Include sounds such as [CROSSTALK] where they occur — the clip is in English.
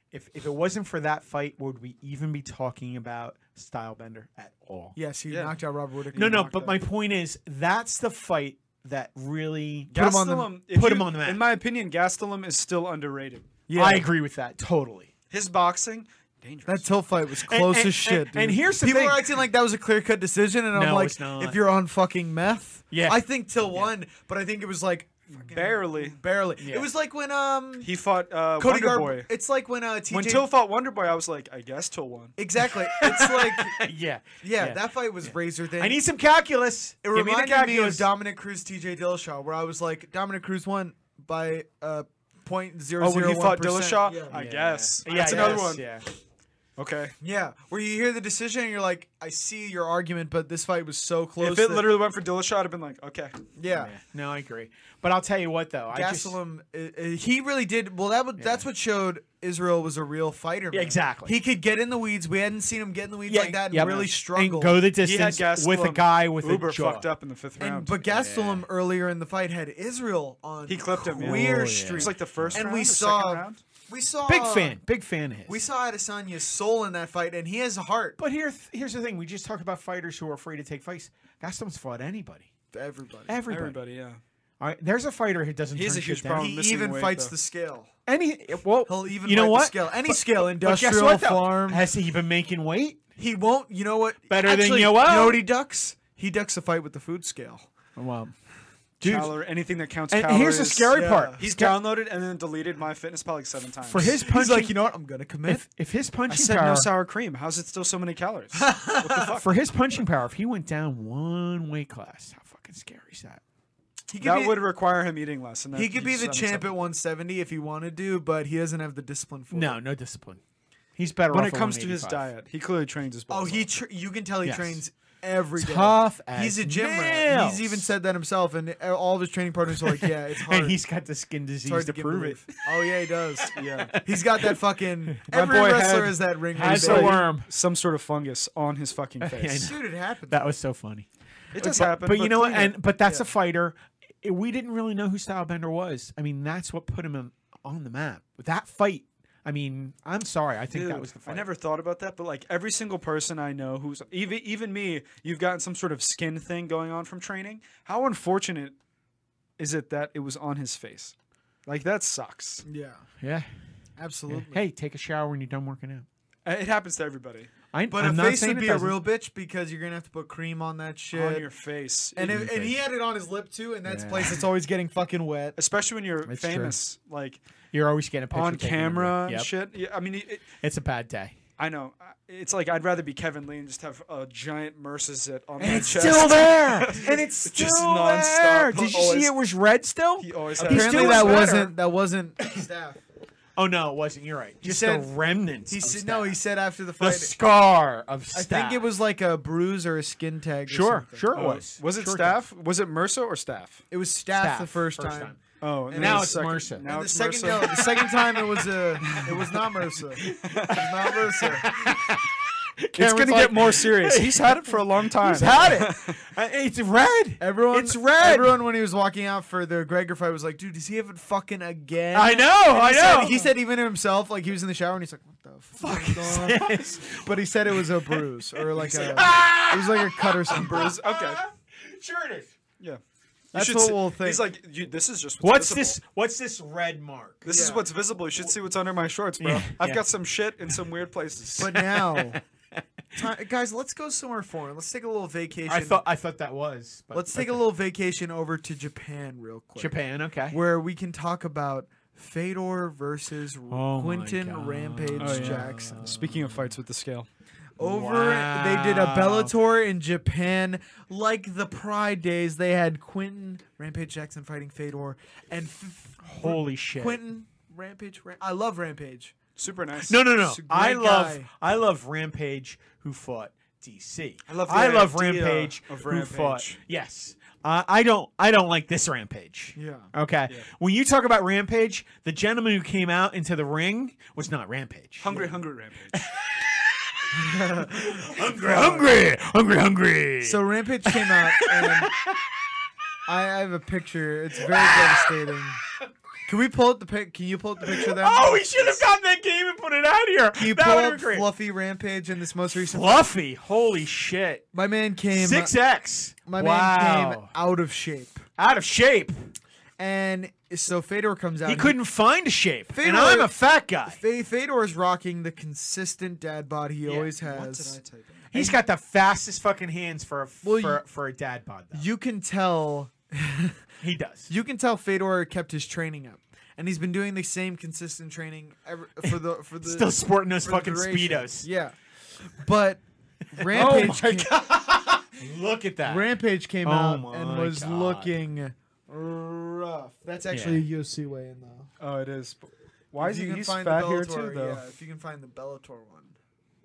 If if it wasn't for that fight, would we even be talking about Stylebender at all? Yes, he Yeah. knocked out Robert Whitaker. No, no. knocked But out. my point is, that's the fight that really. Put him on the- Gastelum, if put you- him on the map. In my opinion, Gastelum is still underrated. Yeah. I agree with that totally. His boxing, dangerous. That till fight was And- close and- as shit. and- and dude. here's the people thing. are acting like that was a clear cut decision, and I'm No, like, it's not. if you're on fucking meth, Yeah. I think till one, but I think it was like barely. barely. Yeah. It was like when um He fought uh, Cody Wonder Garb. Boy. It's like when uh TJ When Till fought Wonder Boy, I was like, I guess Till won. [LAUGHS] exactly. It's like [LAUGHS] [LAUGHS] yeah. yeah, that fight was razor thin. I need some calculus. it Give me the reminded me, of calculus. Dominic Cruz, TJ Dillashaw, where I was like, Dominic Cruz won by uh point zero Oh, when zero he one fought percent. Dillashaw, Yeah. I guess. Yeah, That's I another guess, one. Yeah. Okay. yeah, where you hear the decision, and you're like, I see your argument, but this fight was so close. if it that- literally went for Dillashaw, I'd have been like, okay. yeah. Yeah. No, I agree. But I'll tell you what, though. Oh, I just, Gastelum, uh, uh, he really did. Well, that was, that's what showed Israel was a real fighter. man. Exactly. He could get in the weeds. We hadn't seen him get in the weeds like that and yep. really And struggle. go the He had distance Gastelum. with a guy with Uber a jaw. fucked up in the fifth And- round. but Gastelum earlier in the fight had Israel on. he clipped him. Weird yeah. It streak. was like the first And round, we the second saw- round. we saw Big fan. Big fan of his. We saw Adesanya's soul in that fight, and he has a heart. but here, here's the thing. We just talked about fighters who are afraid to take fights. Gastelum's fought anybody. Everybody. Everybody. Everybody, yeah. All right. There's a fighter who doesn't He's turn a huge shit down. problem. He missing even weight, fights though. the scale. Any well, He'll even you know fight what? the scale. Any But- scale, but guess industrial, what, though? farm. Has he been making weight? He won't. You know what? Better than Actually, Yoel. You know what he ducks? He ducks a fight with the food scale. Well, dude. Calorie, anything that counts and calories. here's the scary yeah. part. He's Sca- downloaded and then deleted my fitness pal like seven times. for his punching. He's like, you know what? I'm gonna commit. if, if his I punching said power no sour cream. How's it still so many calories? for his punching power, if he went down one weight class, how fucking scary is that? he could that be, would require him eating less. And that- he could be the that makes champ sense. at 170 if he wanted to, but he doesn't have the discipline for it. No, no discipline. He's better When off it at comes to his 185. diet, he clearly trains his balls. Oh, he off. tr- you can tell he Yes. trains every day. Tough as He's a gym rat. nails. He's even said that himself, and all of his training partners are like, "Yeah, it's [LAUGHS] hard." And he's got the skin It's hard disease to get prove it. moved. [LAUGHS] Oh yeah, he does. [LAUGHS] yeah. He's got that fucking. every boy wrestler had- has that ring. had race. the Like, worm. Some sort of fungus on his fucking I face. know. Dude, it happens. That was so funny. It does but, happen. But you know what? clean it. And but that's a fighter. I- We didn't really know who Stylebender was. I mean, that's what put him in- on the map. With that fight, I mean, I'm sorry. I think that Dude, was the fight. I never thought about that, but like every single person I know who's even even me, you've gotten some sort of skin thing going on from training. How unfortunate is it that it was on his face? Like that sucks. Yeah, Yeah. absolutely. Hey, take a shower when you're done working out. Uh, It happens to everybody I, But I'm a not face saying would it be a doesn't. real bitch because you're gonna have to put cream on that shit. on your face, and It- if, and he had it on his lip too, and that's Yeah. place that's always getting fucking wet. especially when you're It's true. famous, like You're always getting a picture on taken of you. camera and Yep. shit. Yeah, I mean, it, It's a bad day. I know. I- It's like I'd rather be Kevin Lee and just have a giant Mercer's it on And my it's chest. still there. [LAUGHS] [LAUGHS] And it's still Just nonstop. Oh, there. Did you Always- see it was red still? He always has He's Apparently doing that better. wasn't that wasn't staff. Oh no, it wasn't. You're right. Just said- the remnants. He of said staff. no. He said after the the fight. scar of I staff. think it was like a bruise or a skin tag. or sure, something. sure it Oh, was. Was it Sure staff? Was it Mercer or staff? It was staff, Staff, the first, first time. time. Oh, and now then the it's second- Mercer. Now The it's second, Mercer. no, [LAUGHS] the second time it was a, it was not MRSA. It was not MRSA. It's Cameron's gonna like- get more serious. He's had it for a long time. He's had [LAUGHS] it. Uh, it's red. Everyone, It's red. Everyone, when he was walking out for the Gregor fight, was like, "Dude, does he have it fucking again?" I know. And I he know. Said, [LAUGHS] he said even to himself, like he was in the shower and he's like, "What the fuck?" is going on?" [LAUGHS] But he said it was a bruise or like a, "Ah!" it was like a cut or something. Bruce- [LAUGHS] okay. Sure it is. Yeah. You That's should what see- we'll think. He's like, you, this is just What's what's, visible. this? What's this red mark? This is Yeah. what's visible. You should see what's under my shorts, bro. Yeah, I've yeah. got some shit in some weird places. [LAUGHS] [LAUGHS] but now, ti- guys, let's go somewhere foreign. Let's take a little vacation. I thought. I thought that was. but- let's take a okay. little vacation over to Japan real quick. Japan. Okay. where we can talk about Fedor versus Oh my Quentin God. Rampage Oh, yeah. Jackson. Speaking of fights with the scale, Over, they did a Wow. Bellator in Japan, like the Pride days. They had Quentin Rampage Jackson fighting Fedor, and f- Holy shit. Quentin Rampage. Ram- I love Rampage. super nice. No, no, no. It's a great I love. guy. I love Rampage who fought DC. I love the I love idea Rampage of who fought. Rampage. Yes. Uh, I don't. I don't like this Rampage. Yeah. Okay. When you talk about Rampage, the gentleman who came out into the ring was not Rampage. Hungry, hungry [LAUGHS] rampage. Hungry, hungry, hungry, hungry. So Rampage came out, and I I have a picture. It's very devastating. Can we pull up the pic? Can you pull up the picture? Then oh, we should have gotten that game and put it out here. Can you that pull would have up been great. Fluffy Rampage in this most recent? Fluffy. Holy shit. My man came. Six X. My wow. man came out of shape. out of shape. And so Fedor comes out. He couldn't find a shape, Fedor- and I'm a fat guy. Fe- Fedor's rocking the consistent dad bod he always What did has. I type in? He's got the fastest fucking hands for a for, Well, you- for a dad bod. Though. You can tell. [LAUGHS] he does. you can tell Fedor kept his training up, and he's been doing the same consistent training ever, for the for the Still sporting those for the fucking duration. speedos. Yeah, [LAUGHS] but Oh Rampage. my came, Look at that. Rampage came Oh out my and was God. looking rough. That's actually a UFC way in though. Oh, it is. Why is he If you can he's find fat the here Bellator, too, though? Yeah, if you can find the Bellator one.